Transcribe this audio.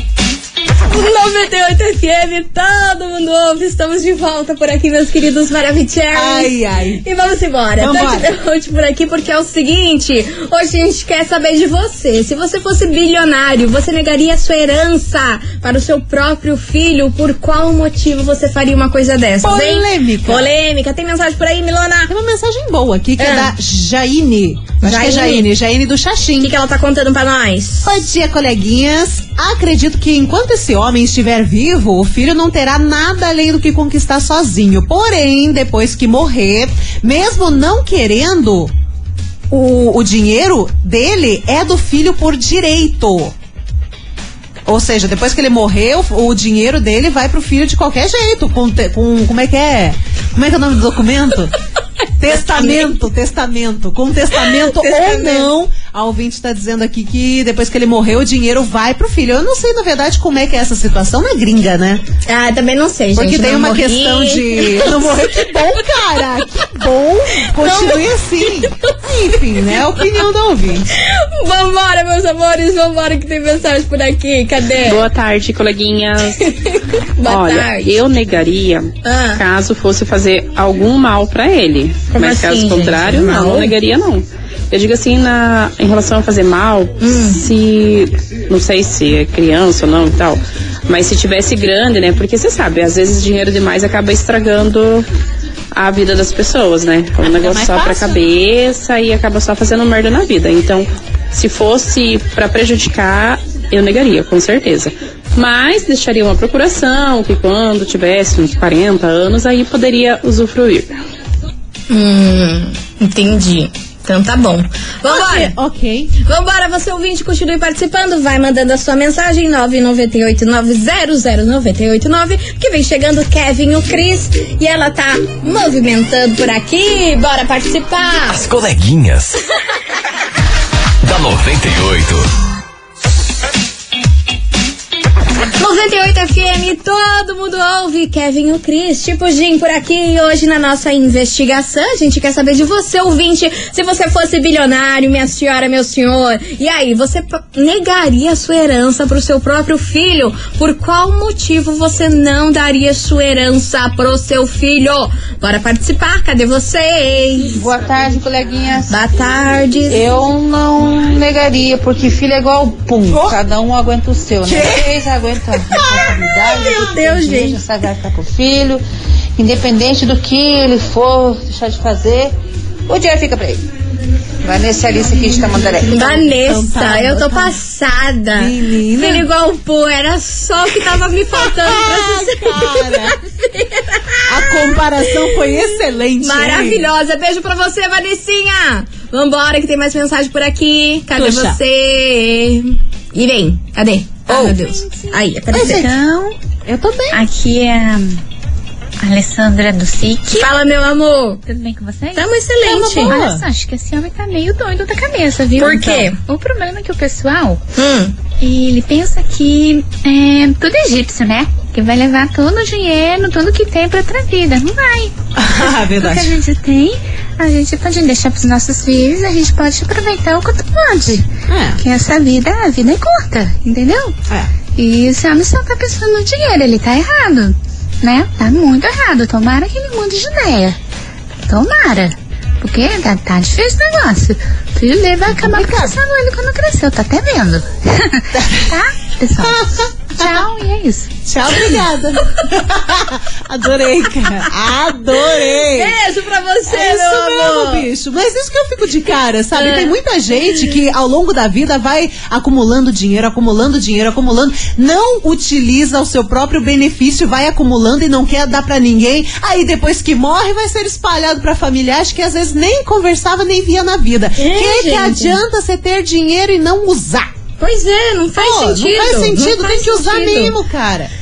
98 FM, todo mundo ouve. Estamos de volta por aqui, meus queridos Maravicheros. Ai, ai. E vamos embora. Vambora. Tante Derrute por aqui, porque é o seguinte: hoje a gente quer saber de você. Se você fosse bilionário, você negaria a sua herança para o seu próprio filho? Por qual motivo você faria uma coisa dessas, hein? Polêmica. Polêmica. Tem mensagem por aí, Milona? Tem uma mensagem boa aqui que é, Ah. da Jaine. Acho que é Jaine, Jaine do Xaxim. O que, que ela tá contando pra nós? Bom dia, coleguinhas. Acredito que enquanto esse homem estiver vivo, o filho não terá nada além do que conquistar sozinho. Porém, depois que morrer, mesmo não querendo, o, o dinheiro dele é do filho por direito. Ou seja, depois que ele morreu, o dinheiro dele vai pro filho de qualquer jeito. Com, te- com- como é que é? Como é que é o nome do documento? testamento, testamento. Com testamento, ou não, A ouvinte tá dizendo aqui que depois que ele morreu, o dinheiro vai pro filho. Eu não sei, na verdade, como é que é essa situação na gringa, né? Ah, também não sei, Porque gente, tem não uma morri. questão de. Não morreu, que bom, cara! Que bom! Continue assim. Enfim, né? A opinião da ouvinte. Vambora, meus amores, vambora que tem mensagem por aqui. Cadê? Boa tarde, coleguinhas. Boa Olha, tarde. eu negaria Ah. caso fosse fazer algum mal pra ele. Como é Mas assim, caso gente? contrário, não, Mal? não negaria não. Eu digo assim, na, em relação a fazer mal, se. Não sei se é criança ou não e tal. Mas se tivesse grande, né? Porque você sabe, às vezes dinheiro demais acaba estragando a vida das pessoas, né? É um negócio mais só pra fácil, né? cabeça e acaba só fazendo merda na vida. Então, se fosse pra prejudicar, eu negaria, com certeza. Mas deixaria uma procuração, que quando tivesse uns 40 anos, aí poderia usufruir. Hum, entendi. Então tá bom. Vambora! Ok. Vambora, você ouvinte, continue participando. Vai mandando a sua mensagem, 998900989. Que vem chegando Kevin, o Cris. E ela tá movimentando por aqui. Bora participar! As coleguinhas. da 98. 98 FM, todo mundo ouve. Kevin o Cris, tipo Jim por aqui. E hoje na nossa investigação, a gente quer saber de você, ouvinte. Se você fosse bilionário, minha senhora, meu senhor. E aí, você p- negaria a sua herança pro seu próprio filho? Por qual motivo você não daria sua herança pro seu filho? Bora participar, cadê vocês? Boa tarde, coleguinhas. Boa tarde. Eu não negaria, porque filho é igual pum. Cada um aguenta o seu, né? Quê? Vocês aguentam a responsabilidade. Meu Deus, gente. Sabe que vai ficar com o filho. Independente do que ele for deixar de fazer, o dinheiro fica pra ele. Vanessa Alice aqui de Tamandaré. Então Vanessa, tá eu tô passada. Menina. Filho igual o pô, era só o que tava me faltando pra ser A comparação foi excelente. Maravilhosa. Beijo pra você, Vanessinha. Vambora, que tem mais mensagem por aqui. Cadê Puxa. Oh. você? E vem, cadê? Ah, meu Deus. Aí, apareceu. é Então, eu tô bem. Aqui é a Alessandra do SIC. Fala, meu amor. Tudo bem com vocês? Tamo É excelente. Tamo Olha só, acho que esse homem tá meio doido da cabeça, viu? Por Então, quê? Hum. o problema é que o pessoal, ele pensa que é tudo egípcio, né? Que vai levar todo o dinheiro, tudo que tem pra outra vida. Não vai. Ah, verdade. O que a gente tem, a gente pode deixar pros nossos filhos, a gente pode aproveitar o quanto pode. Que essa vida, a vida é curta, entendeu? E esse homem só tá pensando no dinheiro, ele tá errado, né? Tá muito errado, tomara que ele mude de ideia. Tomara. Porque tá, tá difícil o negócio. O filho dele vai acabar processando ele quando crescer, tá até vendo. tá, pessoal? Tchau, e é isso. Tchau, obrigada. Adorei, cara. Adorei. Beijo pra você, é isso meu mesmo, amor. bicho. Mas isso que eu fico de cara, sabe? É. Tem muita gente que ao longo da vida vai acumulando dinheiro, acumulando dinheiro, acumulando, não utiliza o seu próprio benefício, vai acumulando e não quer dar pra ninguém. Aí depois que morre, vai ser espalhado pra família. Acho que às vezes nem conversava, nem via na vida. que que É, gente. adianta você ter dinheiro e não usar? Pois é, não faz Pô, Não sentido. faz sentido, tem Não faz que usar sentido. mesmo, cara.